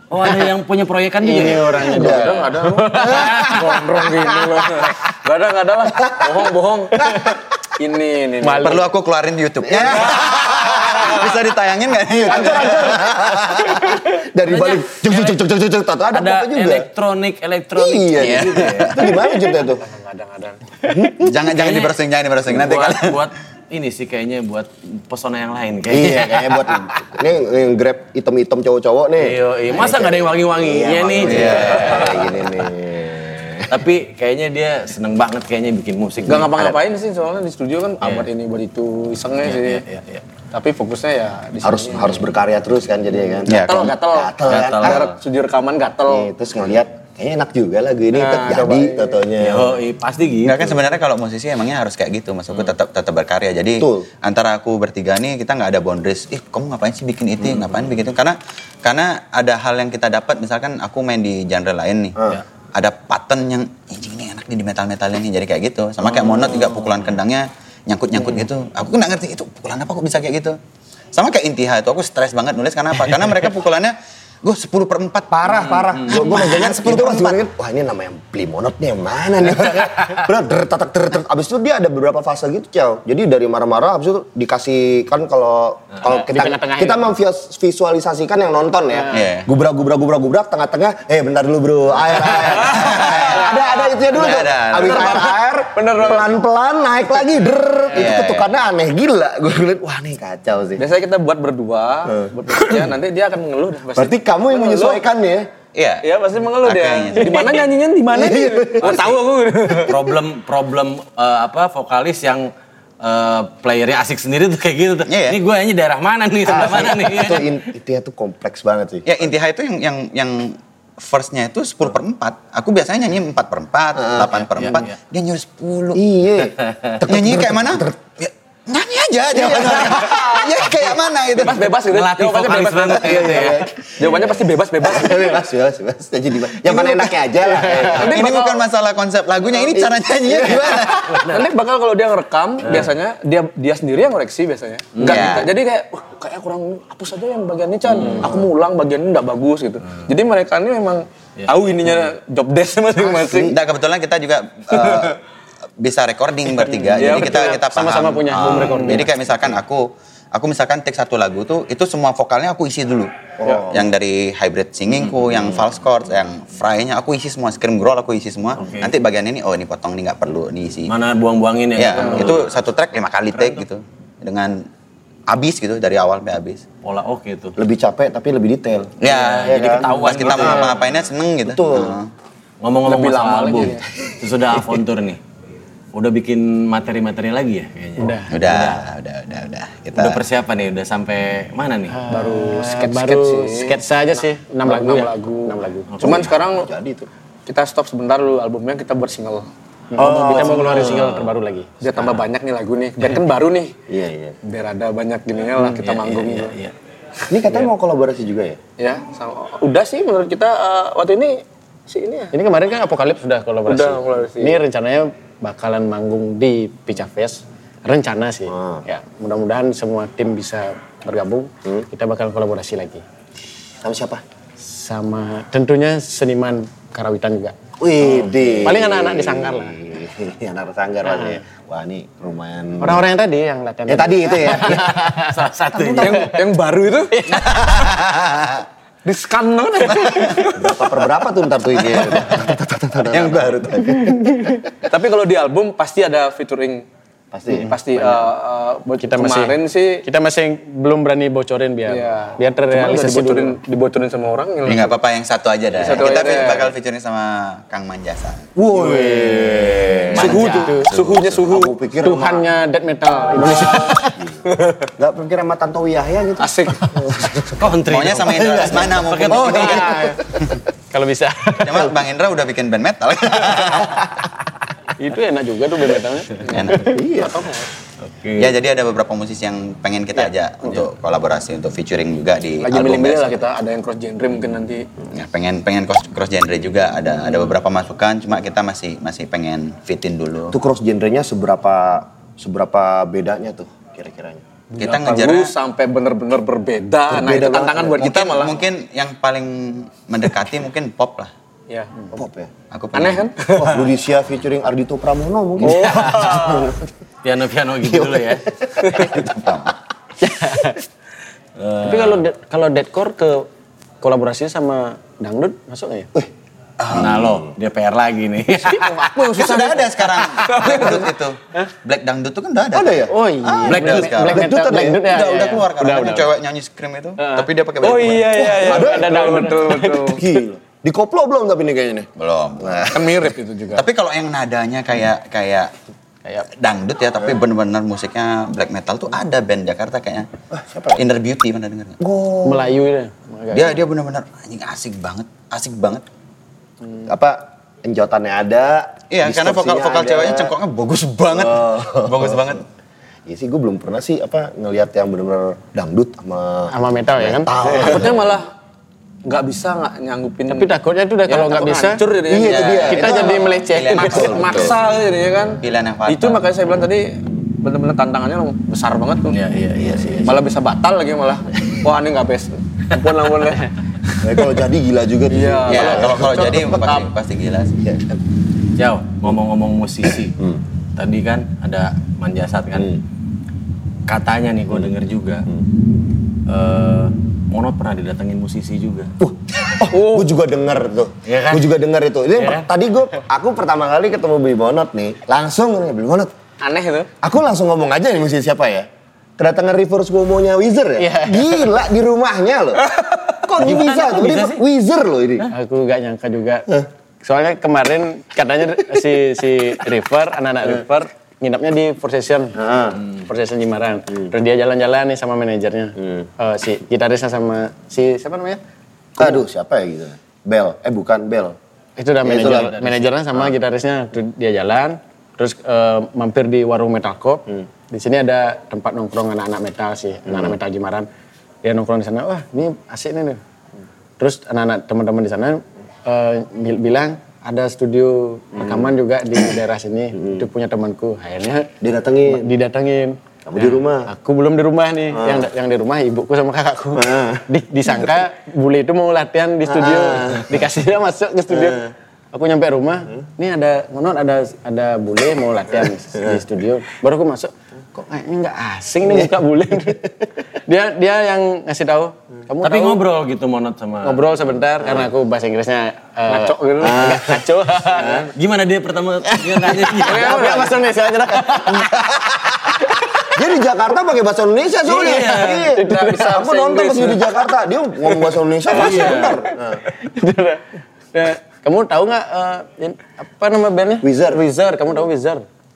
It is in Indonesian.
Oh ada yang punya proyekan juga ya? orangnya ada. Ada nggak ada? Gondrong gini loh. Gak ada nggak ada lah. Bohong bohong. Ini ini. ini. Perlu aku keluarin di YouTube. Bisa ditayangin nggak di YouTube? Dari balik cuk cuk cuk cuk cuk cuk tahu ada, Ada popnya juga. elektronik elektronik. Iya. Iya. Itu di mana ceritanya tuh? Jangan jangan Kayaknya- dibersing, jangan dibersing nanti kan buat, kalian. buat ini sih kayaknya buat pesona yang lain kayaknya. Iya, kayaknya buat ini yang grab item-item cowok-cowok nih. Iya, iya. Masa nggak ada yang wangi-wanginya nih? Iya, kayak gini nih. Tapi kayaknya dia seneng banget kayaknya bikin musik. Gak ngapa-ngapain sih soalnya di studio kan amat ini buat itu isengnya sih. Iya, iya, iya. Tapi fokusnya ya di sini. Harus harus berkarya terus kan jadinya kan. Iya, gatel, kalau- gatel, Gatel, gatel. Iya. Karena studio rekaman gatel. Nih, terus ngeliat kayaknya enak juga lagu ini tet, jadi totonya. Oh, iya, pasti gitu. Enggak kan sebenarnya kalau musisi emangnya harus kayak gitu, maksudku tetap tetap berkarya. Jadi Hmm. Betul. antara aku bertiga nih kita nggak ada boundaries. Ih, kamu ngapain sih bikin itu, Hmm. ngapain bikin itu? Karena karena ada hal yang kita dapat misalkan aku main di genre lain nih. Ah. Ada pattern yang anjing ini enak nih di metal-metalnya nih. Jadi kayak gitu. Sama kayak Monot Oh. juga pukulan kendangnya nyangkut-nyangkut Hmm. gitu. Aku nggak ngerti itu pukulan apa kok bisa kayak gitu. Sama kayak Intiha itu aku stres banget nulis karena apa? Karena mereka pukulannya gue 10 per Hmm. 4 Parah, parah. Gue gue megangnya Apaan? sepuluh 10 itu pas perempat. gue inget, wah ini nama yang beli monotnya yang mana nih. Bener, der, tatak, der, der. Abis itu dia ada beberapa fase gitu, Ciao. Jadi dari marah-marah, abis itu dikasih, kan kalau Nah, kalau kita tengah-tengahin. kita memvisualisasikan yang nonton ya. Iya. Gubrak, gubrak, gubrak, gubrak, tengah-tengah, eh bentar dulu bro, air, air. air. ya." ada, ada itunya dulu Ada, tuh. ada, ada. Abis Bener, air, air, pelan-pelan naik lagi, der. Itu Iya, ketukannya aneh, gila. Gue ngeliat, wah ini kacau sih. Biasanya kita buat berdua, buat berdua, nanti dia akan mengeluh. dah pasti. Berarti kamu yang Mengeluh. menyesuaikan ya. Iya. Iya pasti mengeluh dia. Makanya. Di mana nyanyinya di mana? Oh, tahu aku. problem problem eh, apa vokalis yang eh, playernya asik sendiri tuh kayak gitu tuh. Iya, iya. Ini gue nyanyi daerah mana nih, sebelah mana nih. itu in- intinya tuh kompleks banget sih. Ya Intiha itu yang yang yang firstnya itu 10 per 4. Aku biasanya nyanyi 4 per 4, 8 per 4. iya. Dia nyuruh 10. Iya. Nyanyi kayak mana? Ya, nyanyi aja Iya. jawabannya. ya kayak mana gitu. Bebas bebas gitu. Melatih vokalis bebas banget bebas. gitu ya. Jawabannya pasti bebas bebas. bebas, bebas, bebas. Jadi bebas. Yang mana enaknya aja lah. Eh, Ini bukan masalah konsep lagunya, ini cara nyanyinya Iya. gimana? Nanti bakal kalau dia ngerekam Nah. biasanya dia dia sendiri yang ngoreksi biasanya. Enggak Iya. kita. Jadi kayak "Wah, kayak kurang hapus aja yang bagian ini Chan. Hmm. Aku mau ulang bagian ini enggak bagus gitu. Jadi mereka ini memang Iya. tahu ininya Hmm. job desk masing-masing. Nah kebetulan kita juga eh, bisa recording bertiga. Iya, jadi kita betul. kita paham. Sama-sama punya Ah, home recording. Jadi kayak misalkan aku aku misalkan take satu lagu tuh itu semua vokalnya aku isi dulu. Ya. Yang dari hybrid singingku, yang false chords, yang fry-nya aku isi semua, scream growl aku isi semua. Nanti bagian ini oh ini potong ini nggak perlu diisi. Mana buang-buangin yang Ya, itu satu track lima kali take gitu. Dengan abis gitu dari awal sampai abis. pola oh, gitu. oke tuh. Lebih capek tapi lebih detail. Ya, Iya jadi kan? ketahuan pas kita mau ngapainnya seneng gitu. Betul. Heeh. Ngomong-ngomong Lebih lama masalah album, lagi ya. terus udah Aventur nih. Udah bikin materi-materi lagi ya kayaknya? Udah. Udah, udah, udah, udah. Kita Udah persiapan nih, udah sampai mana nih? Ah, Baru sketch baru sketsa aja sih, 6 lagu ya. 6 lagu. Nah, Cuman sekarang kita stop sebentar dulu albumnya kita buat single. Oh, kita mau ngeluarin single Nah. terbaru lagi. Biar tambah banyak nih lagu nih. Dan kan baru nih. Iya, iya. Biar ada banyak gininya lah kita manggung. Iya, gitu. iya. Ini katanya mau kolaborasi juga ya? ya sama- udah sih menurut kita eh, waktu ini sih ini ya Ini kemarin kan Apokalips sudah kolaborasi. Udah kolaborasi. Ini rencananya bakalan manggung di Pica Fest. Rencana sih. Ya, mudah-mudahan semua tim bisa bergabung. Kita bakal kolaborasi lagi Sama siapa? sama tentunya seniman Karawitan juga. Wih, di. Paling anak-anak di Sanggar lah. Hmm. anak sanggar lah ya. Wah, ini lumayan. Orang-orang yang tadi yang latihan. Ya tadi itu ya. Salah satunya. ya. yang yang baru itu di scan berapa per berapa tuh ntar tuh ini. Yang baru tadi. tapi kalau di album pasti ada featuring Pasti ya? pasti eh, eh, buat kita masih kemarin sih kita masih belum berani bocorin biar Iya. ya biar terrealisasi Cuma dibocorin dulu. dibocorin sama orang yang Ya nggak apa-apa yang satu aja dah. Satu Kita aja. bakal featuring sama Kang Manjasa. suhu tuh suhunya suhu Aku pikir sama- Tuhannya death metal Indonesia. Gak pikir sama Tantowi Yahya gitu. asik Country. Maunya sama Indra Iya. Lesmana mau Pakai oh, Kalau bisa. Cuma Bang Indra udah bikin band metal. itu enak juga tuh band metalnya. Enak. Iya. Ya jadi ada beberapa musisi yang pengen kita ajak untuk kolaborasi untuk featuring juga di Iya. lagi album milih-milih lah besok. kita ada yang cross genre mungkin nanti Ya, pengen pengen cross, cross genre juga ada ada beberapa masukan cuma kita masih masih pengen fitin dulu. Itu cross genrenya seberapa seberapa bedanya tuh kira-kiranya? Kita Nah, ngejar baru sampai bener-bener berbeda nah itu Berbeda banget tantangan buat kita mungkin malah mungkin yang paling mendekati mungkin pop lah. ya Pop ya. Aku pengen- aneh kan Oh, Ludicia featuring Ardito Pramono mungkin. Piano-piano gitu dulu Iya. ya. Nah. Tapi kalau de- kalau deadcore ke kolaborasi sama dangdut masuk nggak ya? Nah lo, DPR lagi nih. Kan sudah ada sekarang Black Dangdut itu. Black Dangdut itu kan udah ada. Ada ya? Oh iya. Black Dut sekarang. Black Black Dut metal, ada Black iya, ya? Dut ya. udah, ya, udah ya. keluar kan Udah, ada udah. cewek nyanyi scream itu. Tapi dia pakai oh iya iya iya Ada, ada, betul betul betul Gila. Dikoplo belum tapi nih kayaknya nih. Belum. Nah. kan mirip itu juga Tapi kalau yang nadanya kayak kayak kayak dangdut ya, tapi bener-bener musiknya black metal tuh ada band Jakarta kayaknya. Ah, ya? Inner Beauty pernah denger nggak? Melayu ya. Dia dia bener-bener anjing asik banget, asik banget. Apa enjotannya ada? Iya, karena vokal distorsinya vokal ada. ceweknya cengkoknya bagus banget. Oh. Bagus banget. Iya sih, gue belum pernah sih apa ngelihat yang bener-bener dangdut sama Sama metal ya kan. Iya, takutnya malah nggak bisa nggak nyanggupin Tapi takutnya Nah, itu udah Ya, kalau nggak bisa iya Iya, itu dia. kita Itu jadi melecehkan. pilihan yang maksa, fatal, betul. maksa gitu ya kan Pilihan yang fatal. itu makanya saya bilang tadi bener-bener tantangannya besar banget tuh Iya, iya, iya sih. malah bisa batal lagi malah wah ini nggak best ampun ampun ya. deh Nah, kalau jadi gila juga tuh. Iya. Ya, Kalau- kalau kalau jadi pasti pasti gila sih. Iya. Jauh, ngomong-ngomong musisi. Tadi kan ada Manjasat kan. Katanya nih gue denger juga. eh, Monod pernah didatengin musisi juga. Oh, gue juga denger tuh. Iya kan? Gue juga denger itu. Ini Iya kan? tadi gue, aku pertama kali ketemu Billy Bonot nih, langsung nih Billy Bonot. aneh itu Aku langsung ngomong aja nih musisi siapa ya? Kedatangan reverse Cuomo-nya Weezer ya? Gila di rumahnya loh. Kok bisa tuh? Ini Weezer loh ini. Aku nggak nyangka juga. Soalnya kemarin katanya si si River, anak-anak River nginapnya di Four Season, Four Season Jimbaran. Terus dia jalan-jalan nih sama manajernya, Eh, si gitarisnya sama si siapa namanya? Aduh siapa ya gitu? Bel, eh bukan Bel. Itu udah Ya, manajer, itulah. manajernya sama gitarisnya. Terus dia jalan, terus eh, mampir di warung metalcore. Di sini ada tempat nongkrong anak-anak metal sih, anak-anak metal Jimbaran. Dia nongkrong di sana, wah ini asik nih. nih. Terus anak-anak teman-teman di sana eh, bil- bilang ada studio rekaman juga di daerah sini. Itu punya temanku. Akhirnya Didatengin. didatengin. Nah, Kamu di rumah? Aku belum di rumah nih. Yang yang di rumah ibuku sama kakakku. Ah. Di- disangka bule itu mau latihan di studio. Ah. Dikasih dia masuk ke studio. Aku nyampe rumah, nih ada monon ada ada bule mau latihan di, Ah. di studio. Baru aku masuk, kok kayaknya nggak asing nih muka bule. gitu. dia dia yang ngasih tahu. Kamu Tapi tahu- ngobrol gitu Monod sama... ngobrol sebentar karena aku bahasa Inggrisnya uh, ngaco gitu. Agak ngaco. Ah. Gimana dia pertama dia nanya Iya, Oke, gitu? oke, bahasa Indonesia aja lah. Dia di Jakarta pakai bahasa Indonesia soalnya. Iya. Tidak bisa Aku bahasa nonton pas Inggris. dia di Jakarta, dia ngomong bahasa Indonesia pasti benar. Nah, Iya. Nah, kamu tahu nggak eh, yang- apa nama bandnya? Wizard. Wizard. Kamu tahu Wizard?